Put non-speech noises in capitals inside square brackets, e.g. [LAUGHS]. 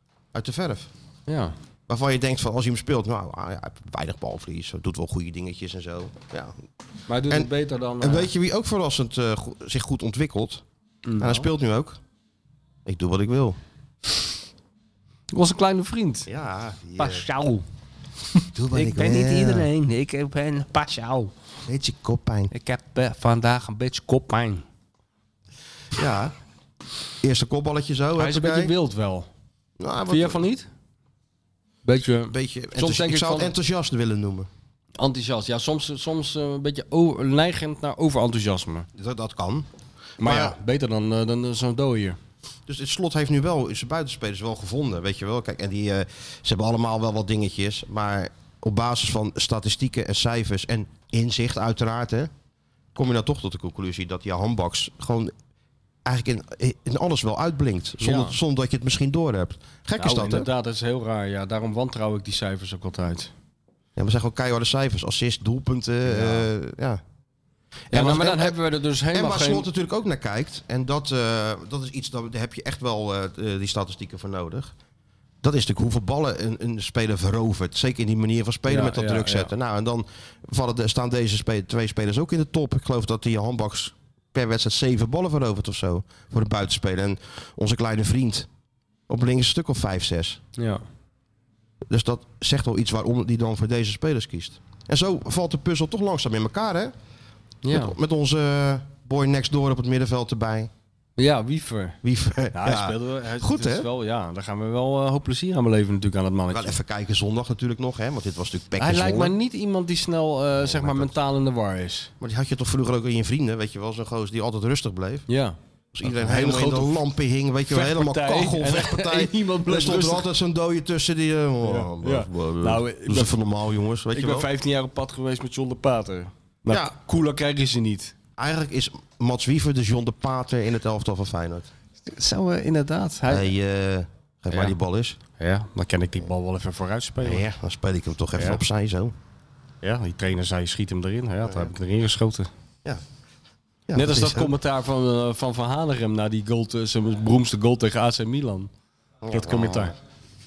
uit de verf. Ja. Waarvan je denkt van als hij hem speelt, nou ah, ja, hij heeft weinig balverlies, doet wel goede dingetjes en zo. Ja. Maar hij doet En- het beter dan... En eh, weet je wie ook verrassend eh, go- zich goed ontwikkelt? nou. En hij speelt nu ook. Ik doe wat ik wil. was een kleine vriend. Ja, Pascal. doe Ik ben niet iedereen. Ik ben Pascal. Beetje koppijn. Ik heb eh, vandaag een beetje koppijn. Ja. Eerste kopballetje zo. Hij is een beetje wild wel. Nou, Vind jij van niet? Beetje beetje enthousi- denk ik ik zou het van- enthousiast willen noemen. enthousiast. Ja, soms, soms eh, een beetje o- neigend naar overenthousiasme. Maar, Dat, dat kan. ja, beter dan, eh, dan eh, zo'n dooier. Dus het slot heeft nu wel zijn buitenspelers wel gevonden. Weet je wel. Kijk, en die, eh, ze hebben allemaal wel wat dingetjes. Maar op basis van statistieken en cijfers en inzicht uiteraard. Hè, kom je nou toch tot de conclusie dat die handbaks gewoon eigenlijk in, in alles wel uitblinkt. Zonder, Ja. zonder dat je het misschien doorhebt. Gek is dat, Nou, hè? inderdaad, dat is heel raar. Ja, daarom wantrouw ik die cijfers ook altijd. Ja, maar zijn gewoon keiharde cijfers. Assist, doelpunten, ja. ja. Ja, en maar, wat- maar dan en- hebben we er dus En helemaal waar Slot geen... natuurlijk ook naar kijkt, en dat, eh, dat is iets, dat- daar heb je echt wel eh, die statistieken voor nodig. Dat is natuurlijk hoeveel ballen een, een speler verovert. Zeker in die manier van spelen Ja, met dat ja, druk ja. zetten. Nou, en dan vallen de, staan deze spe- twee spelers ook in de top. Ik geloof dat die handbaks per wedstrijd zeven ballen verovert of zo. Voor de buitenspeler. En onze kleine vriend op links een stuk of vijf, zes. Ja. Dus dat zegt wel iets waarom die dan voor deze spelers kiest. En zo valt de puzzel toch langzaam in elkaar, hè? Ja. Met, met onze eh, boy next door op het middenveld erbij. ja, Wiever. Wie Ja, hij speelde wel- hij- Goed, het is hè? Wel, ja, daar gaan we wel eh, een hoop plezier aan beleven natuurlijk aan het mannetje. Wel even kijken zondag natuurlijk nog, hè? Want dit was natuurlijk hij pekje lijkt zondag. me niet iemand die snel eh, zeg maar mentaal in de war is. Maar die had je toch vroeger ook in je vrienden, weet je wel? Zo'n goos die altijd rustig bleef. Ja. Als iedereen Een hele helemaal in de grote lampen hing, weet je wel? Helemaal vechtpartij. kachel, En- vechtpartij. [LAUGHS] en iemand Er bleef stond er rustig. altijd zo'n dode tussen die... eh, oh, Ja, blah, ja. blah, blah. Nou, ik Doe eens ben- even normaal, jongens, weet Ik je ben wel? 15 jaar op pad geweest met John de Pater. Nou, Ja. cooler krijgen ze niet. Eigenlijk is Mats Wiever de John de Pater in het elftal van Feyenoord. Zo inderdaad. Hij, eh, geef maar Ja. die bal is. Ja, dan kan ik die bal wel even vooruit spelen. Ja, Ja, dan speel ik hem toch even Ja. opzij zo. die trainer zei, schiet hem erin. Ja, toen heb ik erin geschoten. Ja. Net als is dat zo. commentaar van eh, Van, van Hanegem na die goal, te- zijn beroemdste goal tegen AC Milan. Dat commentaar.